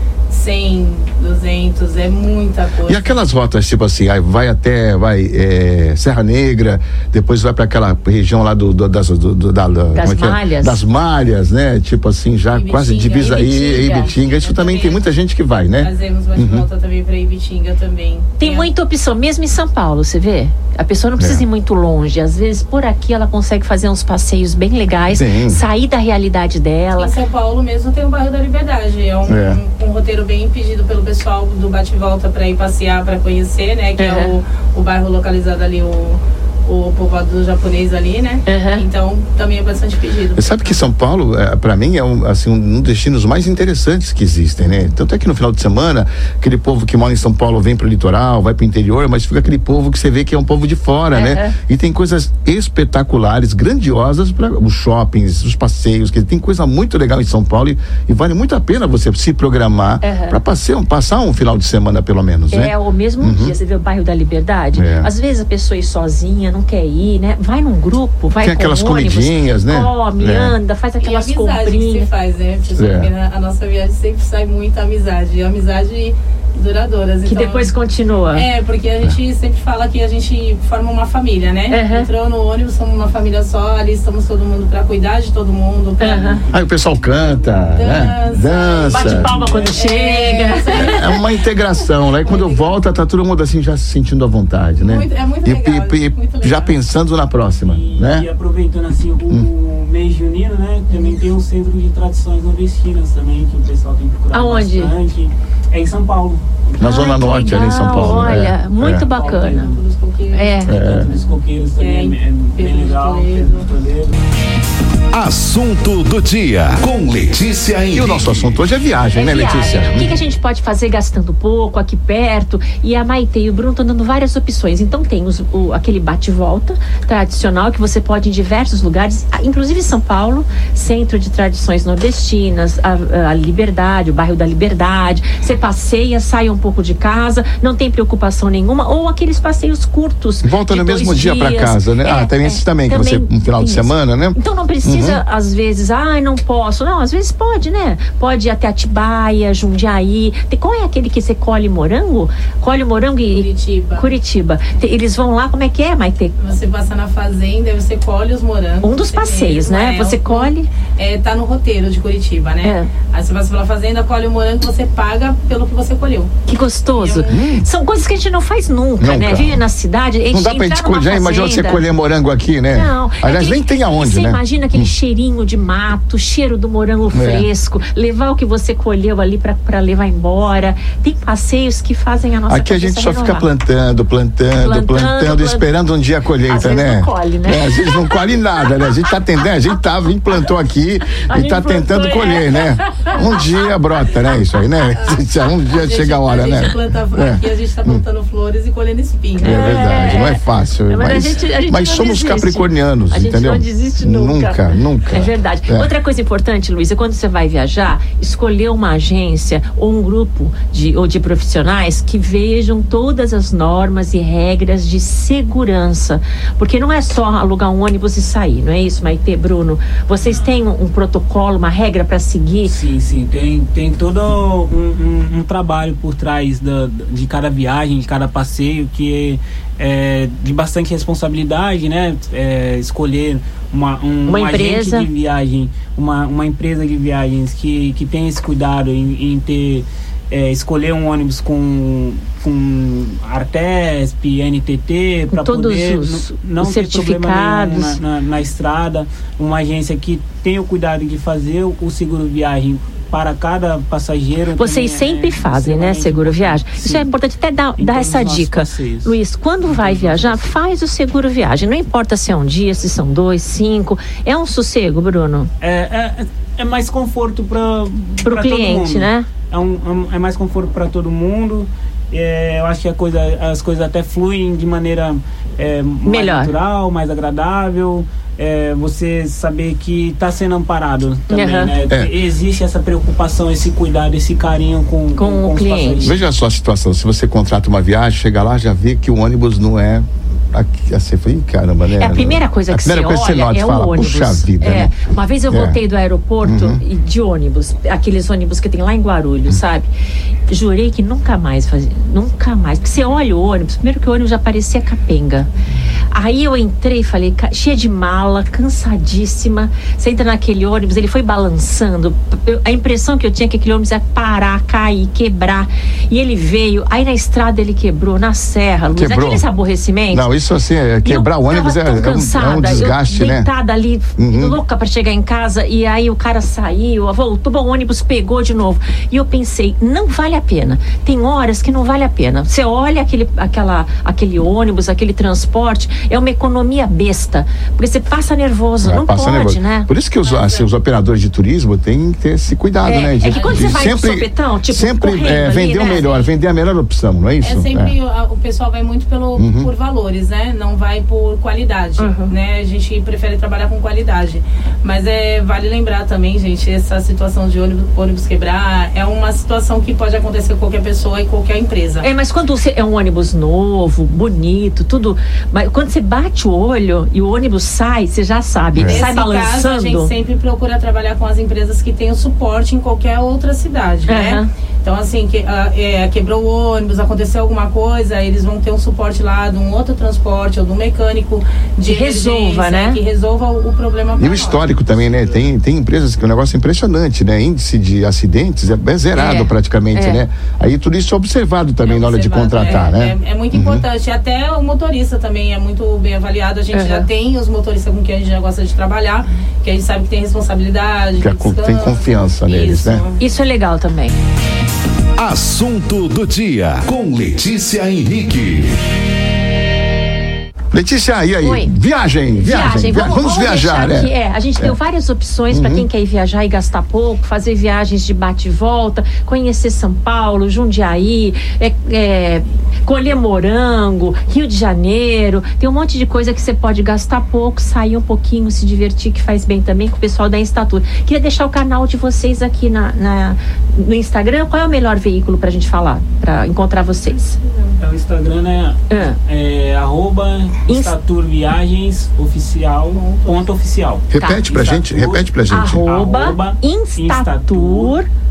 100, 200, é muita coisa. E aquelas rotas, tipo assim, aí vai até vai, é, Serra Negra, depois vai para aquela região lá do, do- das, do- do- da- da- Das como é que é? Malhas. Das malhas, né? Tipo assim, já Ibitinga. quase divisa aí, Ibitinga. Ibitinga. Isso também tem muita gente que vai, né? Fazemos bate-volta também pra Ibitinga também. Uhum. Tem a- muita opção, mesmo em São Paulo, você vê? A pessoa não precisa É. ir muito longe. Às vezes, por aqui, ela consegue fazer uns passeios bem legais, Sim. sair da realidade dela. Em São Paulo mesmo tem o bairro da Liberdade. É um, É. um- um roteiro bem pedido pelo pessoal do bate-volta para ir passear, para conhecer, né? Que é, Uhum. o, o bairro localizado ali, o, o povoado do japonês ali, né? Uhum. Então também é bastante pedido. Você sabe que São Paulo, para mim, é um, assim, um dos destinos mais interessantes que existem, né? Tanto é que no final de semana, aquele povo que mora em São Paulo vem pro litoral, vai pro interior, mas fica aquele povo que você vê que é um povo de fora, Aham. né? E tem coisas espetaculares, grandiosas para os shoppings, os passeios, que tem coisa muito legal em São Paulo e, e vale muito a pena você se programar Aham. para passear, passar um final de semana, pelo menos, né? É, ou mesmo um dia, você vê o bairro da Liberdade. É. Às vezes a pessoa ir sozinha, não quer ir, né? Vai num grupo, vai Tem com aquelas ônibus, comidinhas, né? Come, É. anda, faz aquelas e a amizade que se comprinhas. faz, né? Porque É. na- a nossa viagem sempre sai muita amizade. E amizade duradoura. então então. Que depois continua. É, porque a gente sempre fala que a gente forma uma família, né? Aham. Entrou no ônibus, somos uma família só, ali estamos todo mundo pra cuidar de todo mundo, pra Aham. Aí o pessoal canta, né? Dança. dança. Bate palma quando chega. É uma integração, né? E quando volta, tá todo mundo assim já se sentindo à vontade, né? Muito- é muito e, legal, e- e muito legal. já pensando na próxima, E, e né? aproveitando assim o, o mês junino, né? Também tem um centro de tradições nordestinas também, que o pessoal tem procurado Aonde? bastante. É em São Paulo. Na Zona Ai, que Norte, ali em São legal, Paulo. né? Olha, É, muito é. bacana. Dos coqueiros. É. Tem Canto dos Coqueiros também, É, é, bem Pedro de legal. Toledo. Pedro de Toledo. Assunto do dia com Letícia Henrique. E o nosso assunto hoje é viagem, É né, viagem. Letícia? O que, que a gente pode fazer gastando pouco aqui perto? E a Maite e o Bruno estão dando várias opções. Então tem os- o- aquele bate-volta tradicional que você pode ir em diversos lugares, a- inclusive São Paulo, centro de tradições nordestinas, a, a Liberdade, o bairro da Liberdade. Você passeia, sai um pouco de casa, não tem preocupação nenhuma. Ou aqueles passeios curtos. Volta de no dois mesmo dia pra dias. casa, né? É, ah, tem é, esse também, que você, um final de isso. semana, né? Então não precisa, às vezes, ai, não posso. Não, às vezes pode, né? Pode ir até Atibaia, Jundiaí. Tem- qual é aquele que você colhe morango? Colhe morango e Curitiba. Curitiba. Te- eles vão lá, como é que é, Maite? Você passa na fazenda, aí você colhe os morangos. Um dos você passeios, mesmo, né? é, Você um- colhe. É. É, tá no roteiro de Curitiba, né? Aí você passa pela fazenda, colhe o morango, você paga pelo que você colheu. Que gostoso. São coisas que a gente não faz nunca, Nunca. né? Vive na cidade. a gente Não dá pra entrar gente numa colher, já imagina você fazenda. colher morango aqui, né? Não. é Aliás, Aquele- nem tem aonde, você né? É. imagina aquele cheirinho de mato, cheiro do morango fresco, levar o que você colheu ali pra pra levar embora. Tem passeios que fazem a nossa Aqui a gente cabeça só fica renovar. plantando, plantando, Plantando, plantando, plantando. esperando um dia a colheita, Às vezes né? não colhe, né? É, às vezes não colhe nada, né? A gente tá tentando, a gente tá, a gente plantou aqui A e gente tá plantou, tentando é. colher, né? Um dia brota, né? Isso aí, né? Um dia chega a hora, a né? Hum. gente Planta, Aqui a gente tá plantando flores e colhendo espinho. É verdade, não é fácil. Mas a Mas, gente- a gente mas não somos desiste. capricornianos, A gente entendeu? não desiste nunca. Nunca, nunca. É verdade. É. Outra coisa importante, Luísa, quando você vai viajar, escolher uma agência ou um grupo de, ou de profissionais que vejam todas as normas e regras de segurança. Porque não é só alugar um ônibus e sair, não é isso, Maite, Bruno? Vocês têm um, um protocolo, uma regra para seguir? Sim, sim, tem, tem todo um, um- um trabalho por trás da, de cada viagem, de cada passeio, que é, é de bastante responsabilidade, né? É, escolher uma, um, Uma um empresa. agente de viagem, uma, uma empresa de viagens que, que tem esse cuidado em, em ter. é, escolher um ônibus com, com Artesp, NTT, Com para todos poder os- n- não os ter problema nenhum né? certificados. na- na, na estrada, uma agência que tem o cuidado de fazer o, o seguro viagem para cada passageiro. Vocês também é sempre fazem, né, extremamente seguro viagem? importante. Isso é Sim. importante até dar, Em dar todos essa os nossos dica. passeios. Luiz, quando vai viajar, faz o seguro viagem. Não importa se é um dia, se são dois, cinco. É um sossego, Bruno. É, é, é mais conforto para Pro cliente, né? É, um, é um- é mais conforto para todo mundo. É, eu acho que a coisa, as coisas até fluem de maneira é, mais Melhor. natural, mais agradável. É, você saber que está sendo amparado também, Aham. né? É. Existe essa preocupação, esse cuidado, esse carinho com, com, o os cliente. passageiros. Veja só a situação, se você contrata uma viagem, chega lá, já vê que o ônibus não é aqui, assim, eu falei, caramba, né? É a primeira coisa A que primeira você coisa que você nota, olha é o fala, ônibus. puxa vida, É. né? Uma vez eu É. Uhum. voltei do aeroporto e de ônibus, aqueles ônibus que tem lá em Guarulhos, sabe? Jurei que nunca mais fazia, nunca mais. Porque você olha o ônibus, primeiro que o ônibus já parecia capenga. Aí eu entrei e falei, "Ca- cheia de mala, cansadíssima. Você entra naquele ônibus, ele foi balançando. Eu- A impressão que eu tinha é que aquele ônibus ia parar, cair, quebrar. E ele veio, aí na estrada ele quebrou, na serra, Luiz. Quebrou. Aqueles aborrecimentos. Não, isso assim, é quebrar Eu o ônibus é, tava tão é um, é um cansada, desgaste, eu tá- né? deitada ali, Uhum. louca pra chegar em casa, e aí o cara saiu, voltou, bom, o ônibus pegou de novo. E eu pensei, não vale a pena. Tem horas que não vale a pena. Você olha aquele, aquela, aquele ônibus, aquele transporte, é uma economia besta. Porque você passa nervoso, Vai não passar pode, É, nervoso. né? Por isso que os, assim, os operadores de turismo têm que ter esse cuidado, É, né? é gente? que quando você De vai no sopetão, tipo, sempre correndo é, ali, vender o né? melhor, vender a melhor opção, não é isso? É sempre o- a- o pessoal vai muito pelo por valores, né? Não vai por qualidade, né? A gente prefere trabalhar com qualidade. Mas é vale lembrar também, gente, essa situação de ônibus, ônibus quebrar é uma situação que pode acontecer com qualquer pessoa e qualquer empresa. É, mas quando você é um ônibus novo, bonito, tudo. Mas quando você bate o olho e o ônibus sai, você já É. sabe. Ele Nesse sai caso, a gente balançando. sempre procura trabalhar com as empresas que têm o suporte em qualquer outra cidade, Aham. né? Então, assim, que, ah, é, quebrou o ônibus, aconteceu alguma coisa, eles vão ter um suporte lá de um outro transporte ou de um mecânico de Que resolva, emergência, né? Que resolva o, o problema. pra E o nós. histórico também, né? Tem, tem empresas que o negócio é impressionante, né? Índice de acidentes é, é zerado É, praticamente, é. né? Aí tudo isso é observado também É na hora de observado, contratar, é, né? É, é muito importante. E Até o motorista também é muito bem avaliado. A gente Uhum. já tem os motoristas com quem a gente já gosta de trabalhar, que a gente sabe que tem responsabilidade. Que a co- tem descanso. confiança neles, Isso. né? Isso é legal também. Assunto do dia com Letícia Henrique. Letícia, e aí? Oi. Viagem, viagem. Viagem, via- vamos, vamos viajar, deixar aqui, né? Uhum. é, a gente deu várias opções para quem quer ir viajar e gastar pouco, fazer viagens de bate e volta, conhecer São Paulo, Jundiaí, é, é, colher morango, Rio de Janeiro. Tem um monte de coisa que você pode gastar pouco, sair um pouquinho, se divertir, que faz bem também com o pessoal da Instatura. Queria deixar o canal de vocês aqui na, na- no Instagram. Qual é o melhor veículo para a gente falar, para encontrar vocês? É, O Instagram é, Ah. é arroba Ins- Instatur Viagens Oficial, ponto oficial. Repete Tá. pra gente, Instatur. repete pra gente. Arroba, Arroba Instatur.